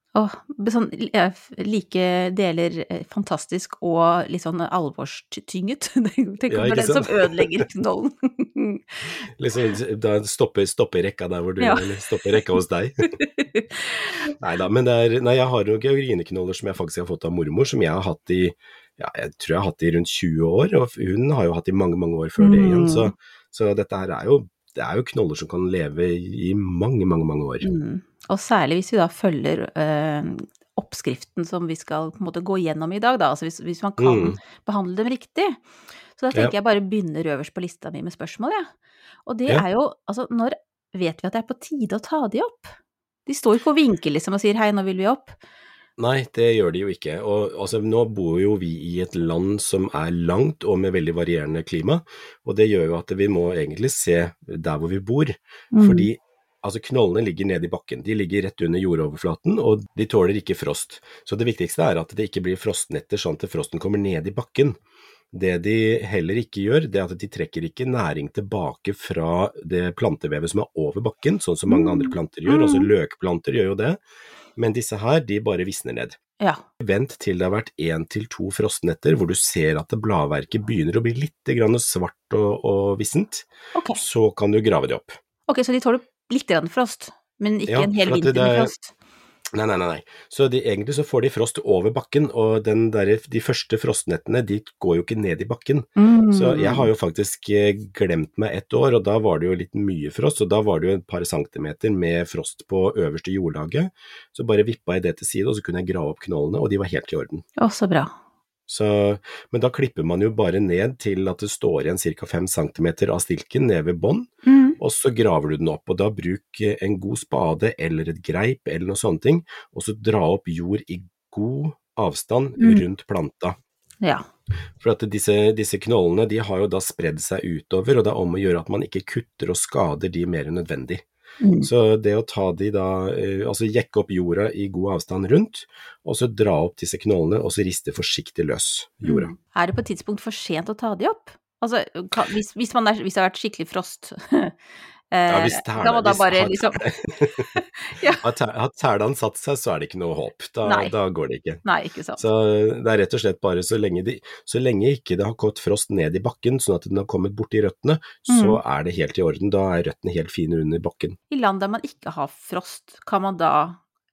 Åh, sånn eh, like deler eh, fantastisk og litt sånn alvorstynget. Tenk Ja, om det er den som ødelegger knollen. Liksom, da stopper, stopper rekka der hvor du Ja. Eller stopper rekka hos deg. nei da, men det er Nei, jeg har noen georgineknoller som jeg faktisk har fått av mormor, som jeg har hatt i ja, jeg tror jeg har hatt i rundt 20 år, og hun har jo hatt i mange, mange år før det igjen. Mm. Så, så dette her er jo, det er jo knoller som kan leve i mange, mange, mange år. Mm. Og særlig hvis vi da følger øh, oppskriften som vi skal på en måte gå gjennom i dag, da, altså hvis, hvis man kan Mm. behandle dem riktig. Så da tenker Ja. jeg bare begynner øverst på lista mi med spørsmål, jeg. Og det Ja. er jo, altså når vet vi at det er på tide å ta de opp? De står jo ikke og vinker liksom og sier hei, nå vil vi opp. Nei, det gjør de jo ikke. Og altså, nå bor jo vi i et land som er langt og med veldig varierende klima, og det gjør jo at vi må egentlig se der hvor vi bor. Mm. Fordi altså, knollene ligger nede i bakken, de ligger rett under jordoverflaten, og de tåler ikke frost. Så det viktigste er at det ikke blir frostnetter sånn at frosten kommer ned i bakken. Det de heller ikke gjør, det er at de trekker ikke næring tilbake fra det plantevevet som er over bakken, sånn som mange Mm. andre planter gjør. Altså Mm. løkplanter gjør jo det. Men disse her, de bare visner ned. Ja. Vent til det har vært én til to frostnetter hvor du ser at det bladverket begynner å bli litt svart og, og vissent. Okay. Så kan du grave det opp. ok, så de tåler litt frost, men ikke Ja, en hel vinter med frost. Nei, nei, nei. Så de, egentlig så får de frost over bakken, og den der, de første frostnettene de går jo ikke ned i bakken. Mm. Så jeg har jo faktisk eh, glemt meg ett år, og da var det jo litt mye frost. Og da var det jo et par centimeter med frost på øverste jordlaget. Så bare vippa jeg det til side, og så kunne jeg grave opp knollene, og de var helt i orden. Å, så bra. Så, men da klipper man jo bare ned til at det står igjen ca. 5 cm av stilken ned ved bånn, Mm. Og så graver du den opp. Og da bruk eh, en god spade eller et greip eller noe sånne ting, og så dra opp jord i god avstand Mm. rundt planta. Ja. For at disse, disse knollene de har jo da spredd seg utover, og det er om å gjøre at man ikke kutter og skader de mer enn nødvendig. Mm. Så det å ta de da, eh, altså jekke opp jorda i god avstand rundt, og så dra opp disse knollene og så riste forsiktig løs jorda. Mm. Er det på et tidspunkt for sent å ta de opp? Altså, hvis, hvis, man er, hvis det har vært skikkelig frost Ja, eh, hvis tæla, da hvis bare har liksom Ja. har tæ- har tælan satt seg, så er det ikke noe håp. Da, da går det ikke. Nei, ikke sant. Så det er rett og slett bare så lenge, de, så lenge ikke det har gått frost ned i bakken, sånn at den har kommet borti røttene, så Mm. er det helt i orden. Da er røttene helt fine under bakken. I land der man ikke har frost, kan man da